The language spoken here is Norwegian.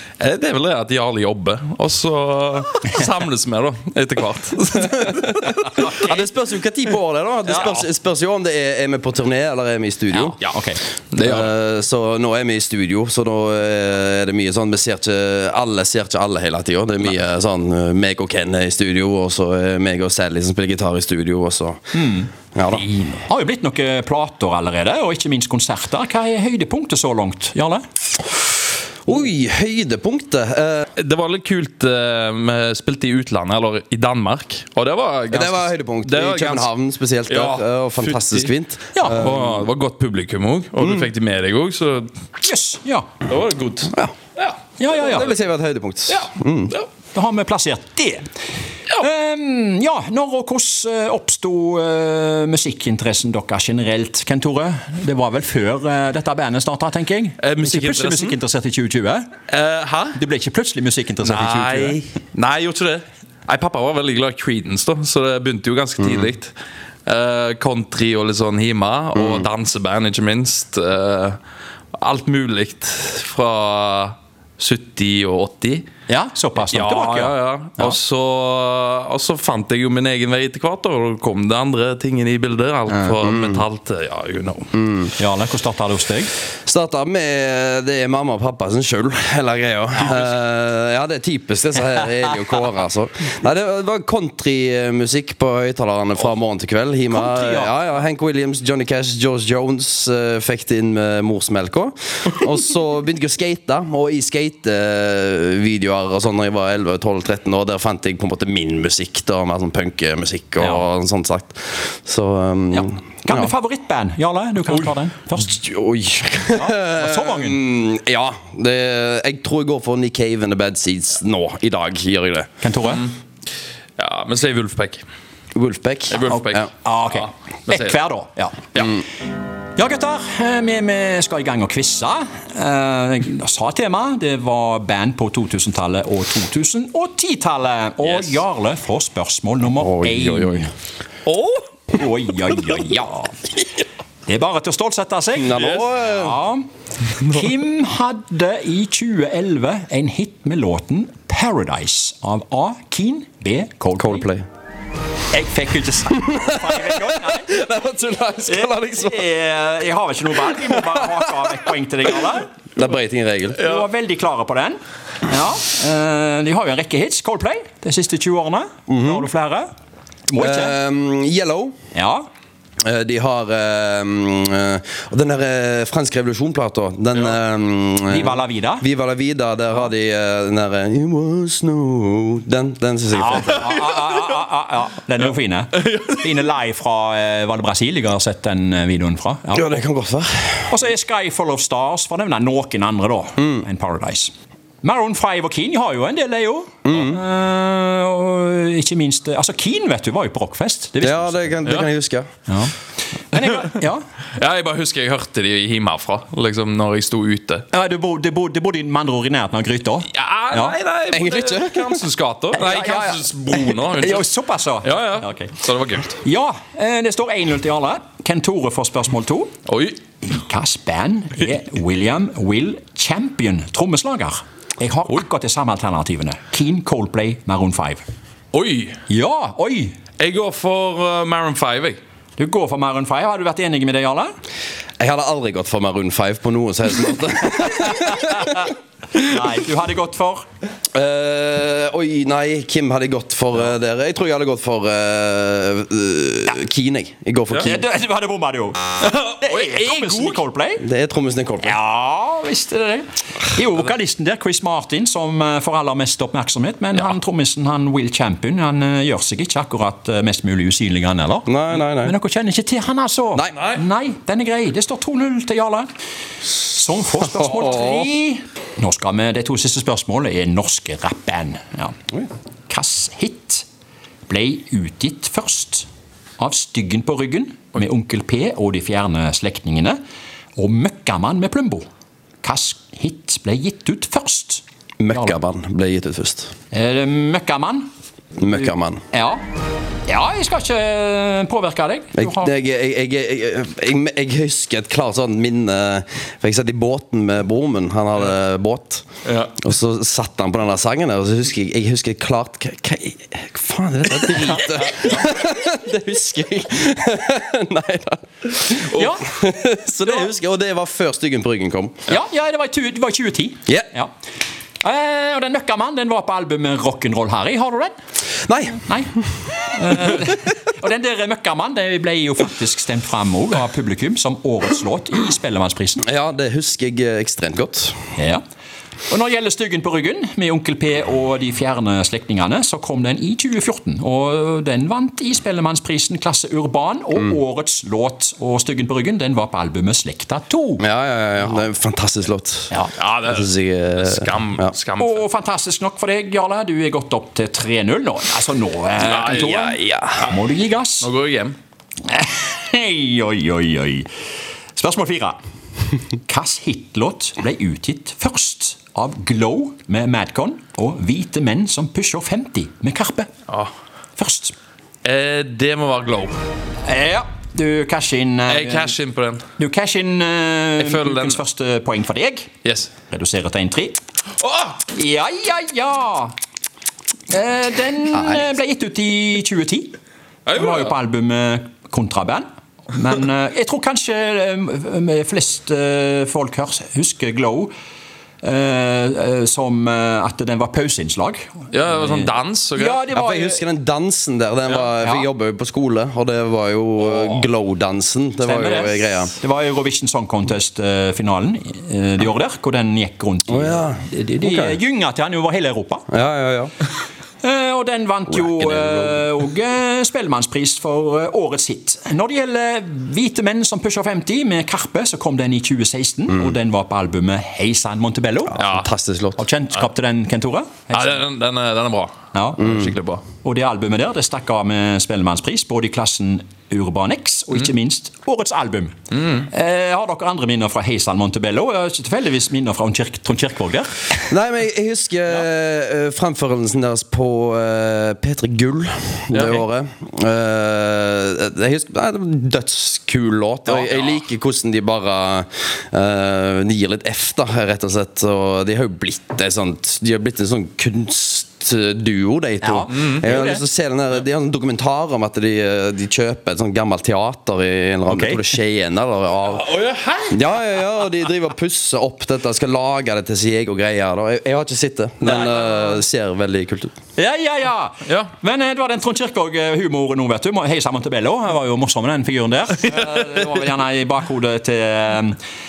Eh, Det er vel det at Jarle jobber, og så samles vi, da, etter hvert. Ja, det spørs jo hva tid på året det er, da. Det spørs, spørs jo om det er, er vi på turné eller er vi i studio. Ja, ok. Det gjør Eh, Så nå er vi i studio, så nå eh, er det mye sånn Vi ser ikke alle ser ikke alle hele tida. Det er mye sånn eh, meg og Ken er i studio, og så er meg og Sally som spiller gitar i studio, og så Ja da. Har jo blitt noen eh, plater allerede, og ikke minst konserter. Hva er høydepunktet så langt, Jarle? Oi, høydepunktet! Eh, Det var litt kult eh, Vi spilte i utlandet, eller i Danmark. Og det var ganske det var høydepunkt. det var I København spesielt. Der, Ja, eh, og fantastisk fytti. fint. Ja, og det var godt publikum òg, og du fikk det med deg òg, så det Yes, ja. var godt. Ja. Ja, ja, ja. Det vil si var et høydepunkt. Ja. Ja. Da har vi plassert det. Ja. Ehm, ja, når og hvordan eh, oppsto eh, musikkinteressen deres generelt, Kent Tore? Det var vel før eh, dette bandet starta, tenker jeg? Eh, Ikke plutselig musikkinteressen? musikkinteressert i 2020? Eh, hæ? Du ble ikke plutselig musikkinteressert i 2020? Nei. Nei, jeg gjorde ikke det. Nei, Pappa var veldig glad i Creedence, da, så det begynte jo ganske tidlig. Eh, country og litt sånn hjemme, og danseband, ikke minst. Eh, alt mulig fra 70 og 80. Ja, såpass langt Ja, tilbake. ja, ja. Og, så, og så fant jeg jo min egen vei etter hvert, og da kom det andre tingene i bildet. Alt fra metall til ja, you know. Jarle, hvordan starta det hos deg? Starta med Det er mamma og pappa sin skyld, hele greia. Eh, ja, det er typisk disse her Eli og Kåre, altså. Nei, det var countrymusikk på høyttalerne fra morgen til kveld. Hima, Country, ja. ja. Ja, Hank Williams, Johnny Cash, George Jones eh, fikk det inn med morsmelka. Og så begynte jeg å skate, og i skatevideoer og sånn når jeg var 11-12-13 år, der fant jeg på en måte min musikk. da, Mer sånn punkmusikk og Ja. sånn sagt. Så um, Ja. Hva ja. med favorittband? Jarle, du kan ta den først. Oi. Eh, Ja, så mange. Mm, ja. Det, jeg tror jeg går for Nick Cave and The Bad Seeds nå. I dag gjør jeg det. Ken Tore? mm. Ja, men si Wolfpack. Eh, Wolfpack. Mm. Det er Wolfpack. Ja. Ja, Ah, ok. vi Ett ser. hver, da. Ja. Ja. Ja, gutter. eh, Vi, vi skal i gang og quize. Eh, Jeg sa temaet. Det var band på 2000-tallet og 2010-tallet. Og Yes. Jarle får spørsmål nummer Oi, én. oi, oi. Oi, oi, oi, ja. Det er bare til å stålsette seg. Nå, nå, Ja. Kim hadde i 2011 en hit med låten 'Paradise' av A. Keen, B. Coldplay. Coldplay. Jeg fikk jo ikke sagt det. Faen, jeg vet ikke om- nei. Nei, men tulla, jeg skal la deg svare. Eh, Jeg har vel ikke noe valg. Jeg må bare hake av et poeng til deg. Jarle. Det er brøyting i regel. Du var veldig klare på den. Ja. eh, De har jo en rekke hits. Coldplay de siste 20 årene. Har du flere? Må ikke. Um, yellow. Ja. Eh, De har um, eh, og Den der eh, franske revolusjonplata Den um, eh, Viva la vida. Viva la vida Der har de eh, den der eh, It was snow Den, den synes jeg Ja, er fet. ja, ja, ja, ja, ja. Den er jo fine. Fine live fra eh, Var det Brasil jeg har sett den eh, videoen fra? Ja. Ja, det kan godt være Og så er Sky Full of Stars, for å nevne noen andre, da, Mm. enn Paradise. Maroon 5 og Keane har jo en del, de jo. Mm. Eh, og ikke minst eh, Altså, Keane vet du, var jo på rockfest. Det visste Ja, det kan, det kan jeg huske Ja. Men jeg, ja. Ja, jeg bare husker jeg hørte de hjemmefra, liksom, når jeg sto ute. Ja, du, bodde, du, bodde, du bodde med andre ord i nærheten av gryta? Ja, nei, nei, jeg bodde Egentlig ikke. i Karmsensgata. Nei, Ja, ja, ja. Karmsensbro nå. Jo, unnskyld. såpass, så. Ja, ja. Ja, ok. Så det var kult. Ja, eh, det står 1-0 til Jarle. Ken Tore får spørsmål to. Oi. Hvilket band er William Will Champion trommeslager? Jeg har akkurat de samme alternativene. Keen, Coldplay, Maroon 5. Oi. Ja, oi! Jeg går for uh, Maroon 5, jeg. Du går for Maroon 5. Har du vært enig med det, Jarle? Jeg hadde aldri gått for Maroon 5 på noen som helst måte. Nei, du hadde gått for Eh, oi, nei, hvem hadde jeg gått for eh, der? Jeg tror jeg hadde gått for eh, eh, Keen, jeg. Jeg går for Ja. Du, Keen. du hadde bomma, du. Det Oi, er trommisen i Coldplay. Det er trommisen i Coldplay. Ja, visste det det. Det er jo vokalisten der, Chris Martin, som eh, får aller mest oppmerksomhet. Men han trommisen, han Will Champion, han eh, gjør seg ikke akkurat eh, mest mulig usynlig, han heller. Nei, nei, nei. Men dere kjenner ikke til han, altså? Nei. Nei. den er grei. Det står 2-0 til Jarle. Som får spørsmål tre. Nå skal vi, De to siste spørsmålene er norske rappband. Ja. Hvilken hit ble utgitt først? Av Styggen på ryggen, med Onkel P og de fjerne slektningene, og Møkkamann med Plumbo. Hvilken hit ble gitt ut først? Møkkamann ble gitt ut først. Er det Møkkamann? Møkkamann. Ja. ja, jeg skal ikke eh, påvirke deg. Du Jeg, har- jeg, jeg, jeg, jeg, jeg, jeg husker et klart sånn minne For Jeg satt i båten med broren min. Han hadde båt. Ja. Og så satt han på den der sangen der, og så husker jeg, jeg husker et klart Hva, hva, hva faen er dette dritet? det husker jeg. nei da. ja. Så det husker jeg, og det var før Styggen på ryggen kom. Ja, ja det, var i, tu- det var i 2010. Ja. Ja. Eh, og den Nøkkermann den var på albumet Rock'n'Roll Harry. Har du den? Nei! Nei. Eh, og den der Møkkamann det ble jo faktisk stemt fram også av publikum som årets låt i Spellemannsprisen. Ja, det husker jeg eh, ekstremt godt. Ja. Og når det gjelder Styggen på ryggen, med Onkel P og de fjerne slektningene, så kom den i 2014. Og den vant i Spellemannsprisen klasse urban og årets låt. Og Styggen på ryggen den var på albumet Slekta 2. Ja, ja, ja, ja. Det er en fantastisk låt. Ja. Ja, det Jeg synes jeg, eh, Skam. ja. skam. Og fantastisk nok for deg, Jarle. Du er gått opp til 3-0 nå. Altså nå, eh, Ja, Ken Tore, ja, da må du gi gass. Nå går jeg hjem. Hei, oi, oi, oi. Spørsmål fire. Hvilken hitlåt ble utgitt først av Glow med Madcon og Hvite menn som pusher 50 med Karpe? Ja. Først. Eh, det må være Glow. Ja, du casher inn eh, Jeg cash inn på den. Du casher inn eh, Jeg føler den- ukens første poeng for deg. Yes. Reduserer til 1-3. Ja, ja, ja. Eh, Den eh, ble gitt ut i 2010. Ja, Den jo, var jo ja. på albumet Kontraband. Men eh, jeg tror kanskje eh, flest eh, folk hørs- husker Glow eh, eh, som eh, at den var pauseinnslag. Ja, det var sånn dans og Ja, greier. det Ja, var for jeg jo husker den dansen der. Den var, Ja. for jeg jobba jo på skole, og det var jo eh, glow-dansen. Det var jo eh, Stemmer det. greia. Det var Eurovision Song Contest-finalen eh, de året der, hvor den gikk rundt i Å, ja. De, de, de Ok. gynga til han over hele Europa. Ja, ja, ja. Eh, Og den vant jo Rock and òg Spellemannspris for eh, årets hit. Når det gjelder Hvite menn som pusher 50 med Karpe, så kom den i 2016. Og den var på albumet Hei sann Montebello. Ja. Fantastisk låt. Har du kjennskap til den, Kent Tore? Ja, den, den, er, den er bra. Ja. Skikkelig bra. Og det albumet der det stakk av med Spellemannspris, både i klassen Urban X og ikke minst årets album. Eh, har dere andre minner fra Hei sann Montebello? Jeg har ikke tilfeldigvis minner fra Trond Kirk- Trond Kirkvaag der. Nei, men jeg, jeg husker eh, fremførelsen deres på eh, P3 Gull det Ja, ok. året. Eh, jeg husker, nei, det var en Dødskul låt. og jeg, jeg liker hvordan de bare eh, De gir litt F, da, rett og slett. Og de har jo blitt et sånt De har blitt en sånn kunstduo, de to. Ja, mm, det jeg er jo har det. lyst til å se den der, De har en dokumentar om at de, eh, de kjøper et sånt gammelt teater i en eller annen, Ok. jeg tror det er Skien eller av, ja, ja, ja, og de driver og pusser opp dette. Skal lage det til seg og greier. Da. Jeg, jeg har ikke sett det, men eh, ser veldig kult ut. Ja, ja, ja, Ja. Men eh, det var den Trond Kirkvaag-humoren nå, vet du. Hei sammen til Bello. Han var jo morsom, den figuren der. Eh, Det var vel gjerne i bakhodet til eh,